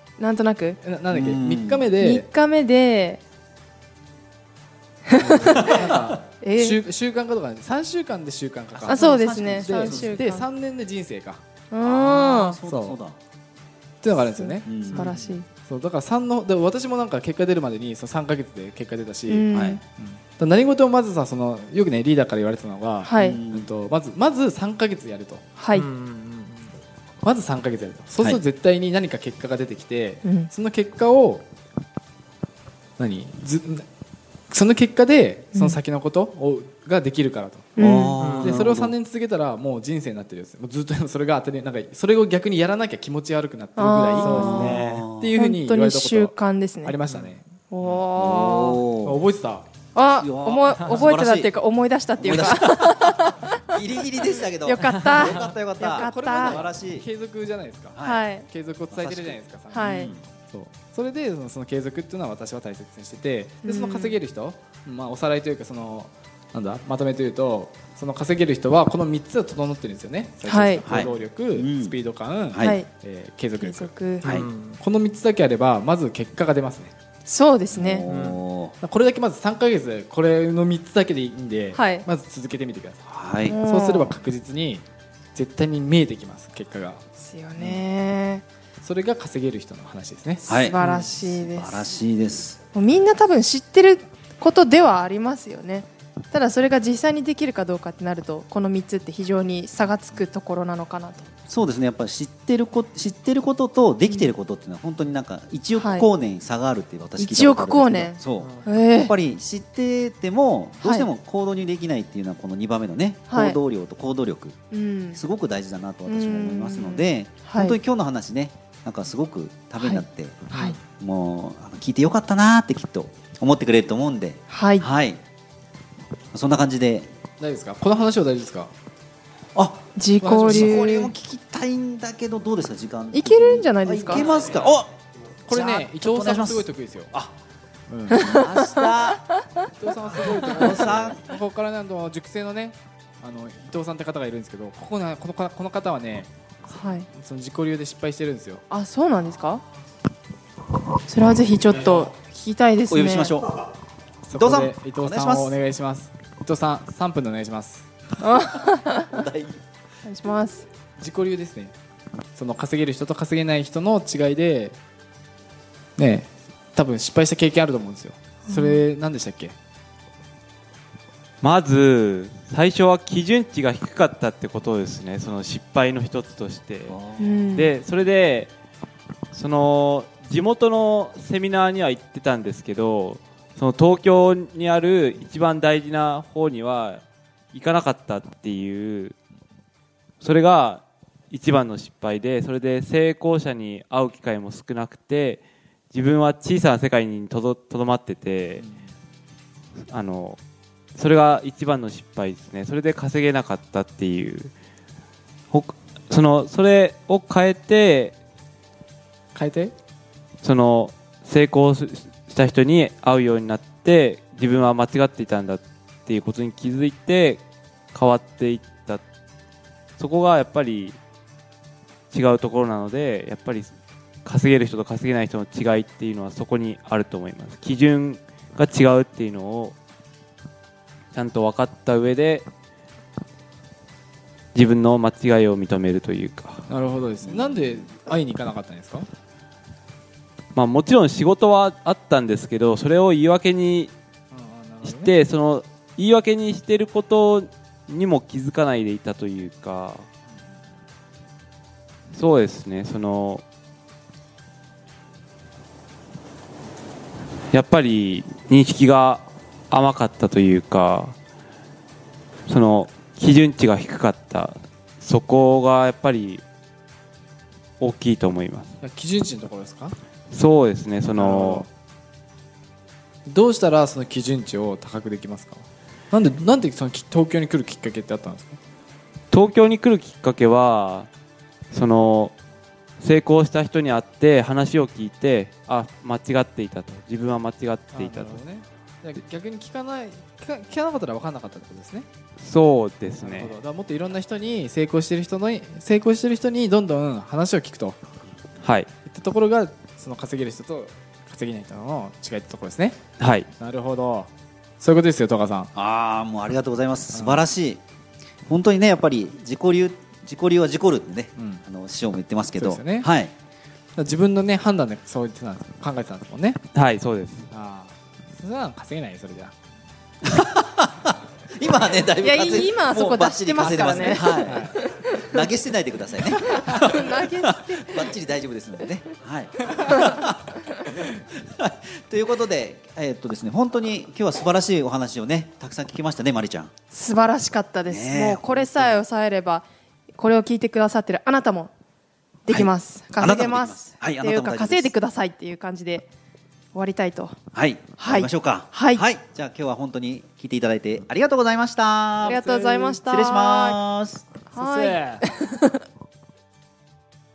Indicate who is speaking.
Speaker 1: なんとなく。
Speaker 2: えななんだっけ
Speaker 3: うん
Speaker 2: 3日目
Speaker 1: 三
Speaker 2: で
Speaker 1: 日目で。
Speaker 2: なんか
Speaker 1: えー。
Speaker 2: 週習慣化とか、ね、3週間で習慣化か
Speaker 1: あ、そうですね。
Speaker 3: そう
Speaker 1: 三
Speaker 3: です
Speaker 1: 週
Speaker 2: で
Speaker 1: 間。
Speaker 2: 3年で人生かっ
Speaker 1: うん。素
Speaker 3: そうだそうだ
Speaker 2: ていうのがあるんですよね
Speaker 3: うん
Speaker 1: 晴らしい。
Speaker 2: そうだから3ので私もなんか結果出るまでにその3か月で結果出たし、
Speaker 1: う
Speaker 3: はい。
Speaker 1: ん
Speaker 2: だから何事もまずさそのよくねリーダーから言われてたのが、
Speaker 1: は
Speaker 3: う
Speaker 1: い。
Speaker 3: ん
Speaker 2: うんとまずまず3か月やると
Speaker 1: はい。
Speaker 4: うんうんうん
Speaker 2: ままず3か月やるとそうすると絶対に何か結果が出てきて、
Speaker 1: うん
Speaker 2: その結果を何ずその結果でその先のことをができるからと。
Speaker 3: あー
Speaker 2: でそれを3
Speaker 3: なる
Speaker 2: 年続けたらもう人生になってるやつもうずっとそれが当たりなんかそれを逆にやらなきゃ気持ち悪くなってるぐらい
Speaker 1: あーそう
Speaker 3: ほど
Speaker 4: ですね
Speaker 3: あー
Speaker 2: っていうふうに
Speaker 1: 本当
Speaker 2: 言われ
Speaker 1: に
Speaker 2: た
Speaker 1: 習
Speaker 2: こと
Speaker 1: 慣ですね
Speaker 2: ありましたね
Speaker 1: おお
Speaker 3: おー
Speaker 2: 覚えてた
Speaker 1: あ
Speaker 3: いやー
Speaker 1: 思い覚えてたっていうか思い出したっていうか
Speaker 3: ギリギリでしたけど
Speaker 1: よかった
Speaker 3: よかったよかった
Speaker 1: よかった
Speaker 3: これも素晴らしい
Speaker 2: 継続じゃないですか
Speaker 1: は
Speaker 3: はい
Speaker 2: 継続を伝えてるじゃないですか
Speaker 1: はい
Speaker 3: うん
Speaker 2: そうそれでそのその継続っていうのは私は大切にしてて
Speaker 1: うん
Speaker 2: でその稼げる人、まあ、おさらいというかそのなんだまとめというとその稼げる人はこの3つが整ってるんですよね最初に
Speaker 3: はい
Speaker 2: 行動力、
Speaker 3: うん
Speaker 2: スピード感、
Speaker 3: はい
Speaker 1: はい
Speaker 2: えー継続
Speaker 1: 継
Speaker 2: 力
Speaker 1: 続
Speaker 3: はい
Speaker 4: うん
Speaker 2: この3つだけあればまず結果が出ますね
Speaker 1: そうですね
Speaker 3: おー
Speaker 2: これだけまず3か月これの3つだけでいいんで、
Speaker 1: はい
Speaker 2: まず続けてみてくださ
Speaker 3: はい
Speaker 1: うん
Speaker 2: いそうすれば確実に絶対に見えてきます結果が
Speaker 1: ですよね
Speaker 2: それが稼げる人の話ですね
Speaker 1: 素
Speaker 3: はい
Speaker 1: 晴らしいで
Speaker 3: 素晴ら
Speaker 1: す
Speaker 3: しいです
Speaker 1: もうみんな多分知ってることではありますよねただそれが実際にできるかどうかってなるとこの3つって非常に差がつくところなのかなと
Speaker 3: そうですねやっぱり知ってるこ知ってることとできてることっていうのは本当になんか1億
Speaker 1: はい
Speaker 3: 光年差があるって私聞いたことあるんですけどそうや
Speaker 1: え
Speaker 3: っぱり知っててもどうしても行動にできないっていうのはこの2番目のね
Speaker 1: は
Speaker 3: 行
Speaker 1: い
Speaker 3: 動量と行動力
Speaker 1: うん
Speaker 3: すごく大事だなと私も思いますので
Speaker 1: うんはい
Speaker 3: 本当に今日の話ねなんかすごくためになって
Speaker 1: はい
Speaker 3: もうあの聞いてよかったなーってきっと思ってくれると思うんで
Speaker 1: はい
Speaker 3: はいそんな感じで
Speaker 2: 大丈夫ですかこの話は大丈夫ですか
Speaker 3: あ
Speaker 1: 自己
Speaker 3: 自己流も
Speaker 1: 流
Speaker 3: 聞きたいんだけどどうですか時間
Speaker 1: いけるんじゃないですか
Speaker 3: あいけますかお
Speaker 2: これ
Speaker 3: じゃあ
Speaker 2: ね伊
Speaker 3: ちょっ
Speaker 2: 藤
Speaker 3: とお願
Speaker 2: さ
Speaker 3: いし
Speaker 2: ん
Speaker 3: ます
Speaker 2: すごい得意ですよ
Speaker 3: あ
Speaker 2: うん伊
Speaker 3: 明日
Speaker 2: 藤さんはすごい得意
Speaker 3: 伊藤さん
Speaker 2: ここからなんと熟成のねあの伊藤さんって方がいるんですけどここなこのこの方はね
Speaker 1: はい
Speaker 2: その自己流で失敗してるんですよ
Speaker 1: あそうなんですかそれはぜひちょっと聞きたいです
Speaker 3: お
Speaker 1: ね
Speaker 3: 呼びしましょ
Speaker 2: そこで
Speaker 3: 伊
Speaker 2: 伊
Speaker 3: 藤
Speaker 2: 藤
Speaker 3: さん
Speaker 2: さんをお願いします伊藤さん3分でお願いします
Speaker 3: う。大
Speaker 1: お願いします
Speaker 2: 自己流ですねその稼げる人と稼げない人の違いでねえ多分失敗した経験あると思うんですよそれ何でしたっけ、
Speaker 5: まず最初は基準値が低かったってことですねその失敗の一つとして
Speaker 1: うん
Speaker 5: でそれでその地元のセミナーには行ってたんですけどその東京にある一番大事な方には行かなかったっていうそれが一番の失敗でそれで成功者に会う機会も少なくて自分は小さな世界にとどとどまってて。あのそれが一番の失敗ですねそれで稼げなかったっていうほそのそれを変えて
Speaker 2: 変えて
Speaker 5: その成功しした人に会うようになって自分は間違っていたんだっていうことに気づいて変わっていったそこがやっぱり違うところなのでやっぱり稼げる人と稼げない人の違いっていうのはそこにあると思います基準が違うっていうのをちゃんと分かった上で自分の間違いを認めるというか
Speaker 2: なるほどですねなんで会いに行かなかったんですか
Speaker 5: まあ、もちろん仕事はあったんですけどそれを言い訳にして、その言い訳にしてることにも気づかないでいたというかそうですねそのやっぱり認識が甘かったというかその基準値が低かったそこがやっぱり大きいと思います
Speaker 2: いや基準値のところですか
Speaker 5: そうですねそ
Speaker 2: なるほ
Speaker 5: の
Speaker 2: どどうしたらその基準値を高くできますかなんでなんでそのき東京に来るきっかけってあったんですか
Speaker 5: 東京に来るきっかけはその成功した人に会って話を聞いてあ間違っていたと自分は間違っていたと
Speaker 2: あなるほどねだから逆に聞かない聞か聞かなかったら分かんなかったってことですね
Speaker 5: そうです
Speaker 2: なる
Speaker 5: ね
Speaker 2: ほどだからもっといろんな人に成功してる人の成功してる人にどんどん話を聞くと
Speaker 5: はい
Speaker 2: いったところがその稼げる人と稼げない人の違いってところですね
Speaker 5: はい
Speaker 2: なるほどそういうことですよ戸川さん
Speaker 3: ああもうありがとうございます素晴らしい本当にねやっぱり自己流自己流は事故るってね、
Speaker 2: うん
Speaker 3: あの師匠も言ってますけど
Speaker 2: そうですよね
Speaker 3: はい
Speaker 2: 自分のね判断でそう言ってたんです考えてたんですもんね
Speaker 5: はいそうです
Speaker 2: ああそれは稼げないよそれじゃ
Speaker 3: 今はねだいぶ
Speaker 1: いや
Speaker 3: 稼
Speaker 1: 今はそこ
Speaker 3: もうバッチリ
Speaker 1: 出してますからね
Speaker 3: 稼いでますね投げ捨てないでくださいね。
Speaker 1: 投げ捨 て
Speaker 3: バッチリ大丈夫ですので ね。はい。 ということで、えーっとですね、本当に今日は素晴らしいお話をね、たくさん聞きましたね、まりちゃん。
Speaker 1: 素晴らしかったです、
Speaker 3: ねえ
Speaker 1: もうこれさえ抑えればこれを聞いてくださってるあなたもできます、
Speaker 3: はい
Speaker 1: 稼げます
Speaker 3: あなたもできますはい
Speaker 1: ってい
Speaker 3: あなたも大
Speaker 1: うか
Speaker 3: 丈夫です
Speaker 1: 稼いでくださいっていう感じで終わりたいと
Speaker 3: はい。
Speaker 1: は
Speaker 3: 行き
Speaker 1: い
Speaker 3: ましょうか。
Speaker 1: はい
Speaker 3: じゃあ今日は本当に聞いていただいてありがとうございました。
Speaker 1: ありがとうございました
Speaker 3: 失礼します。
Speaker 1: はい